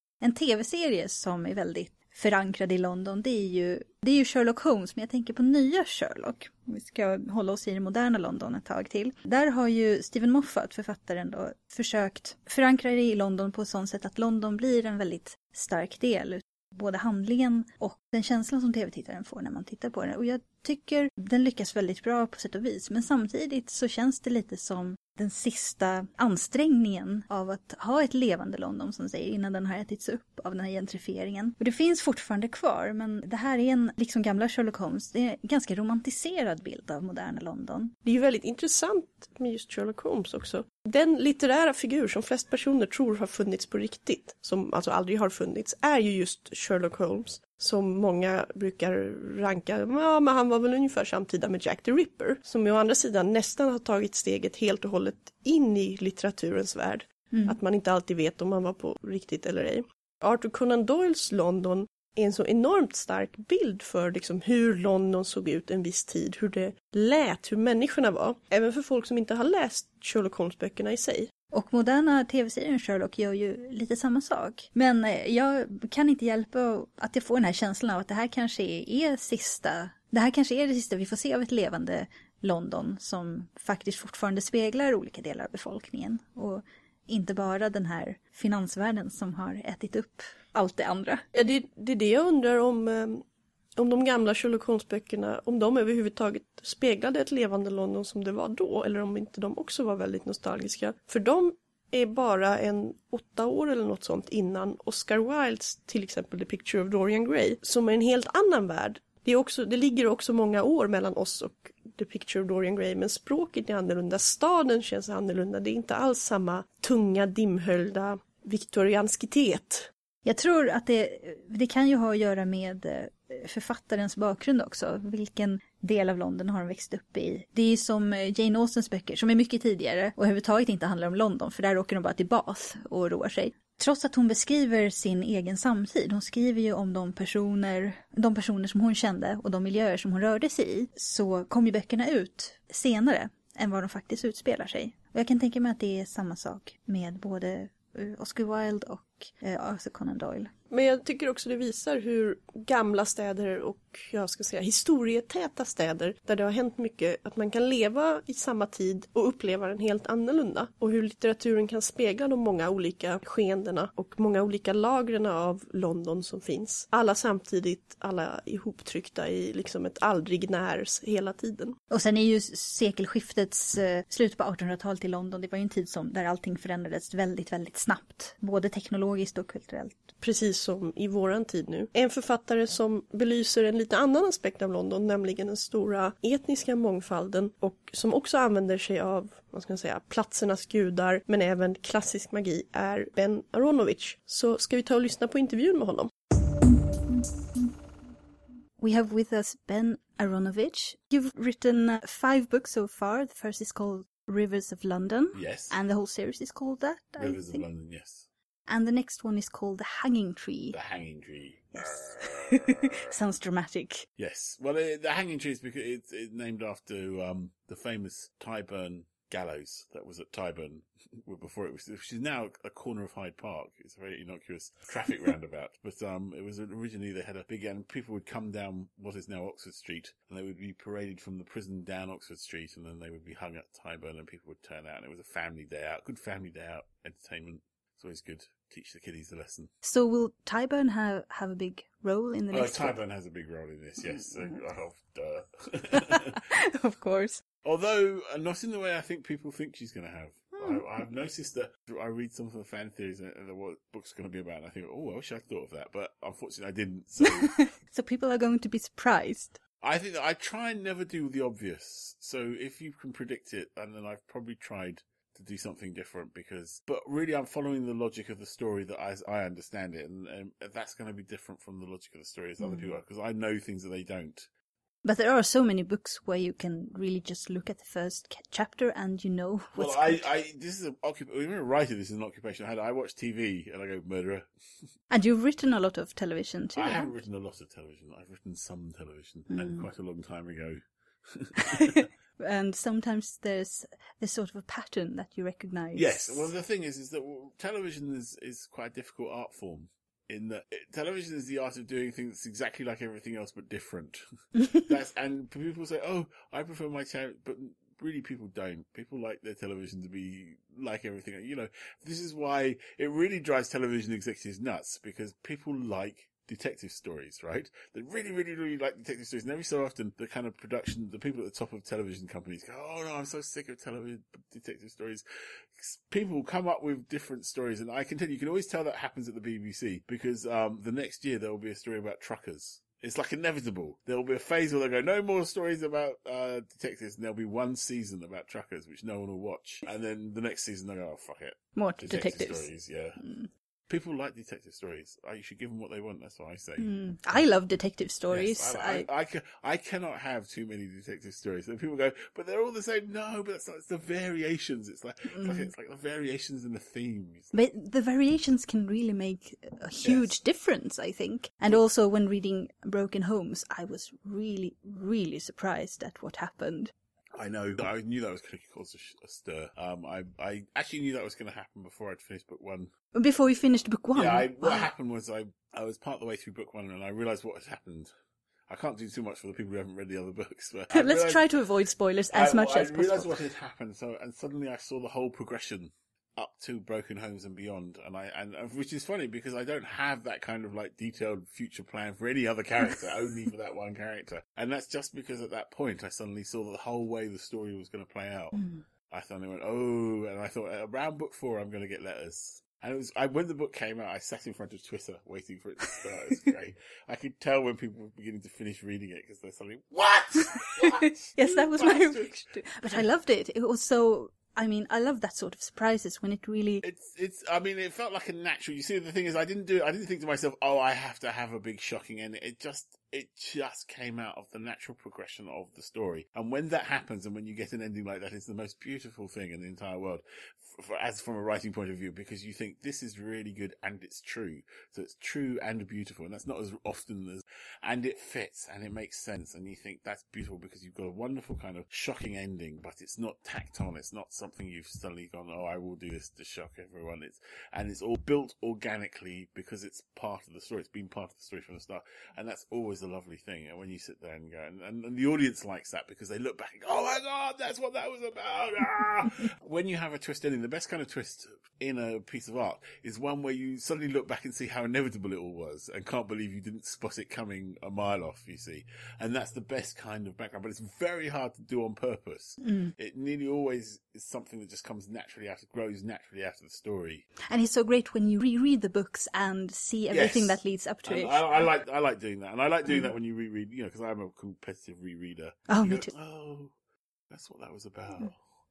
En tv-serie som är väldigt förankrad i London, det är ju, det är ju Sherlock Holmes, men jag tänker på nya Sherlock. Vi ska hålla oss i det moderna London ett tag till. Där har ju Stephen Moffat, författaren då, försökt förankra det i London på ett sånt sätt att London blir en väldigt stark del både handlingen och den känslan som tv-tittaren får när man tittar på den. Och jag tycker den lyckas väldigt bra på sätt och vis. Men samtidigt så känns det lite som den sista ansträngningen av att ha ett levande London som säger innan den har ätits upp av den här gentrifieringen. Och det finns fortfarande kvar men det här är en, liksom gamla Sherlock Holmes, det är en ganska romantiserad bild av moderna London. Det är ju väldigt intressant med just Sherlock Holmes också. Den litterära figur som flest personer tror har funnits på riktigt, som alltså aldrig har funnits, är ju just Sherlock Holmes som många brukar ranka, ja men han var väl ungefär samtida med Jack the Ripper, som å andra sidan nästan har tagit steget helt och hållet in i litteraturens värld. Mm. Att man inte alltid vet om han var på riktigt eller ej. Arthur Conan Doyles London är en så enormt stark bild för liksom hur London såg ut en viss tid, hur det lät, hur människorna var. Även för folk som inte har läst Sherlock Holmes-böckerna i sig. Och moderna tv-serien Sherlock gör ju lite samma sak. Men eh, jag kan inte hjälpa att jag får den här känslan av att det här kanske är sista, det här kanske är det sista vi får se av ett levande London som faktiskt fortfarande speglar olika delar av befolkningen. Och inte bara den här finansvärlden som har ätit upp allt det andra. Ja, det, det är det jag undrar om, eh, om de gamla Sherlock Holmes-böckerna, om de överhuvudtaget speglade ett levande London som det var då, eller om inte de också var väldigt nostalgiska. För de är bara en åtta år eller något sånt innan Oscar Wildes till exempel The Picture of Dorian Gray, som är en helt annan värld. Det, är också, det ligger också många år mellan oss och The Picture of Dorian Gray, men språket är annorlunda, staden känns annorlunda, det är inte alls samma tunga, dimhöljda viktorianskitet. Jag tror att det, det kan ju ha att göra med eh, författarens bakgrund också. Vilken del av London har hon växt upp i? Det är ju som eh, Jane Austens böcker som är mycket tidigare och överhuvudtaget inte handlar om London för där åker de bara till Bath och roar sig. Trots att hon beskriver sin egen samtid, hon skriver ju om de personer, de personer som hon kände och de miljöer som hon rörde sig i, så kom ju böckerna ut senare än vad de faktiskt utspelar sig. Och jag kan tänka mig att det är samma sak med både eh, Oscar Wilde och eh, Arthur Conan Doyle. Men jag tycker också det visar hur gamla städer och jag ska säga historietäta städer där det har hänt mycket, att man kan leva i samma tid och uppleva den helt annorlunda. Och hur litteraturen kan spegla de många olika skeendena och många olika lagren av London som finns. Alla samtidigt, alla ihoptryckta i liksom ett aldrig när hela tiden. Och sen är ju sekelskiftets eh, slut på 1800-talet i London, det var ju en tid som, där allting förändrades väldigt, väldigt snabbt. Både teknologiskt och kulturellt. Precis som i våran tid nu. En författare som belyser en lite annan aspekt av London, nämligen den stora etniska mångfalden och som också använder sig av vad ska man säga, platsernas gudar men även klassisk magi är Ben Aronovich. Så ska vi ta och lyssna på intervjun med honom. We have with us Ben Aronovich. You've written five books so far. The first is called Rivers of London. Yes. And the whole series is called that. Rivers of London, yes. And the next one is called The Hanging Tree. The Hanging Tree. Yes. Sounds dramatic. Yes. Well, it, the Hanging Tree is because it's, it's named after um, the famous Tyburn gallows that was at Tyburn before it was, which is now a corner of Hyde Park. It's a very innocuous traffic roundabout, but um, it was originally they had a big and people would come down what is now Oxford Street, and they would be paraded from the prison down Oxford Street, and then they would be hung at Tyburn, and people would turn out, and it was a family day out, good family day out entertainment It's always good. Teach the kiddies a lesson. So will Tyburn have, have a big role in the next book? Tyburn has a big role in this, yes. Mm-hmm. Oh, of course. Although, uh, not in the way I think people think she's going to have. Hmm. I, I've noticed that I read some of the fan theories and, and what the book's going to be about, and I think, oh, I wish I'd thought of that, but unfortunately I didn't. So So people are going to be surprised. I think that I try and never do the obvious. So if you can predict it, and then I've probably tried to do something different because, but really I'm following the logic of the story that I, I understand it, and, and that's going to be different from the logic of the story as other Mm. people are, because I know things that they don't. But there are so many books where you can really just look at the first chapter and you know what's Well, I. I, this is an occupation. Even a writer, this is an occupation. I had, I watch TV and I go murderer. And you've written a lot of television too. I haven't written a lot of television. I've written some television, and Mm. quite a long time ago. and sometimes there's there's sort of a pattern that you recognize. Yes. Well, the thing is, is that television is, is quite a difficult art form. In that it, television is the art of doing things that's exactly like everything else, but different. That's and people say, "Oh, I prefer my channel," but really, people don't. People like their television to be like everything. You know, this is why it really drives television executives nuts because people like detective stories, right? They really, really, really like detective stories. And every so often, the kind of production, the people at the top of television companies go, "Oh no, I'm so sick of television detective stories." People come up with different stories, and I can tell you, you can always tell that happens at the BBC because um, the next year there will be a story about truckers. It's like inevitable. There will be a phase where they go, no more stories about uh, detectives, and there'll be one season about truckers, which no one will watch. And then the next season they go, oh fuck it, More detective detectives. stories, yeah. Mm. People like detective stories. Uh, You should give them what they want. That's what I say. Mm. I love detective stories. Yes, I, I, I, I cannot have too many detective stories. And people go, but they're all the same. No, but that's not, it's the variations. It's like, it's like, Mm. it's like the variations in the themes. But the variations can really make a huge Yes. difference, I think. And also, when reading Broken Homes, I was really, really surprised at what happened. I know. I knew that was going to cause a, sh- a stir. Um, I, I actually knew that was going to happen before I'd finished book one. Before we finished book one. Yeah, I, what Wow. happened was I, I was part of the way through book one and I realised what had happened. I can't do too much for the people who haven't read the other books, but I Let's realised- try to avoid spoilers as I, much I as realised possible. what had happened. So, and suddenly I saw the whole progression up to Broken Homes and beyond, and I and and- which is funny because I don't have that kind of like detailed future plan for any other character, only for that one character, and that's just because at that point I suddenly saw the whole way the story was going to play out. Mm. I suddenly went, oh, and I thought around book four I'm going to get letters. And it was, I, when the book came out, I sat in front of Twitter waiting for it to start. It was great. I could tell when people were beginning to finish reading it because they're suddenly, what? What? yes, that was my bastard." reaction. But I loved it. It was so. I mean, I love that sort of surprises when it really. It's, it's, I mean, it felt like a natural, you see, the thing is, I didn't do, I didn't think to myself, oh, I have to have a big shocking ending. It just, it just came out of the natural progression of the story. And when that happens and when you get an ending like that, it's the most beautiful thing in the entire world. For, as from a writing point of view, because you think this is really good and it's true. So it's true and beautiful. And that's not as often as, and it fits and it makes sense. And you think that's beautiful because you've got a wonderful kind of shocking ending, but it's not tacked on. It's not something you've suddenly gone, oh, I will do this to shock everyone. It's, and it's all built organically because it's part of the story. It's been part of the story from the start. And that's always a lovely thing. And when you sit there and go, and, and, and the audience likes that because they look back and go, oh my God, that's what that was about. Ah! when you have a twist ending, the best kind of twist in a piece of art is one where you suddenly look back and see how inevitable it all was and can't believe you didn't spot it coming a mile off, you see. And that's the best kind of background, but it's very hard to do on purpose. Mm. It nearly always is something that just comes naturally out, grows naturally out of the story. And it's so great when you reread the books and see everything Yes. that leads up to And it. I, I like I like doing that, and I like doing that when you reread, you know, because I'm a competitive rereader. Oh, You me go, too. Oh, that's what that was about.